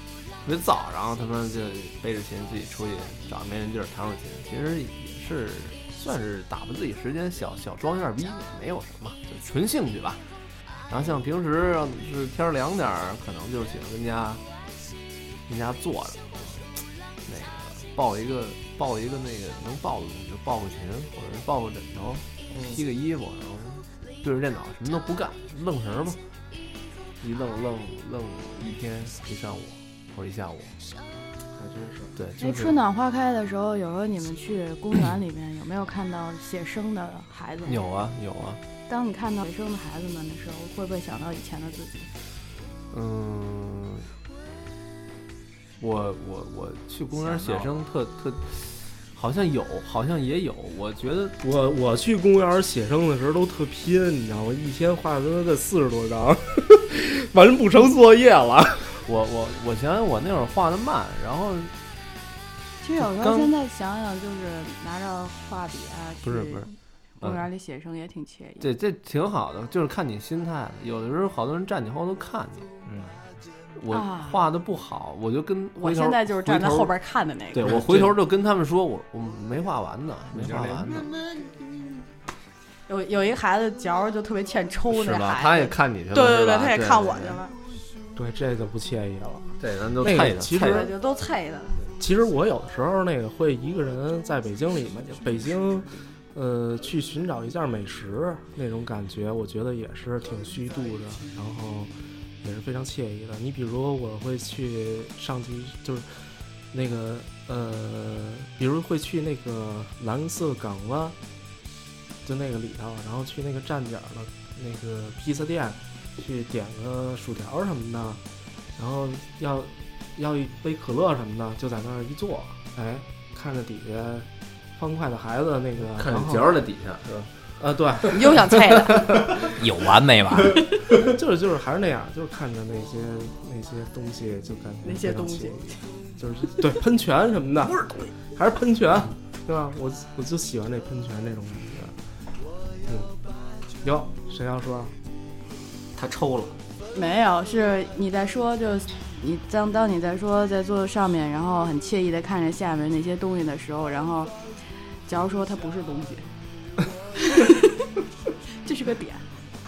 特别燥。然后他们就背着琴自己出去找没人地儿弹会儿琴，其实也是算是打发自己时间，小小装一下逼，没有什么，就纯兴趣吧。然后像平时要是天儿凉点儿，可能就是喜欢跟家跟家坐着，那个抱一个抱一个那个能抱的东西，就抱个琴或者是抱个枕头，披个衣服，然后对着电脑什么都不干，愣神儿吧，一愣愣愣一天一上午或者一下午，还真是。对，哎，就是春暖花开的时候，有时候你们去公园里面有没有看到写生的孩子？有。啊有啊，当你看到写生的孩子们的时候，会不会想到以前的自己？嗯，我我我去公园写生特特，好像有，好像也有，我觉得我我去公园写生的时候都特拼，你知道吗？一天画他妈的四十多张， 完不成作业了。我我我想想，我那会儿画的慢，然后其实有时候刚现在想想，就是拿着画笔啊，不是不是，公园里写生也挺惬意。这这挺好的，就是看你心态。有的时候好多人站你后头看你，嗯，我啊画的不好，我就跟我回头现在就是站在回头后边看的那嗯对个。我回头就跟他们说，我我没画完呢，没画完呢，有有一孩子嚼着就特别欠抽是那吧？他孩也子。看你去了，对对是吧对，对，他也看我去了，对，这就不惬意了。对。对，咱都那个菜的，其实菜对，的就都菜的。 其实我有的时候那个会一个人在北京里面，北京，呃，去寻找一下美食那种感觉，我觉得也是挺虚度的，然后也是非常惬意的。你比如我会去上级，就是那个呃，比如会去那个蓝色港湾，就那个里头，然后去那个站点儿的那个披萨店，去点个薯条什么的，然后要要一杯可乐什么的，就在那儿一坐，哎，看着底下欢快的孩子那个，看然你后角儿的底下是吧？呃，对，你又想菜的，有完没完？ 就是就是还是那样，就是看着那些那些东西就感觉那些非常东西惬意，就是对喷泉什么的，不是东西，还是喷泉，对吧？我我就喜欢那喷泉那种感觉。嗯，哟，谁要说？啊他抽了， 没有，是你在说，就是你当当你在说在坐上面，然后很惬意的看着下面那些东西的时候，然后，假如说它不是东 西，这是个点。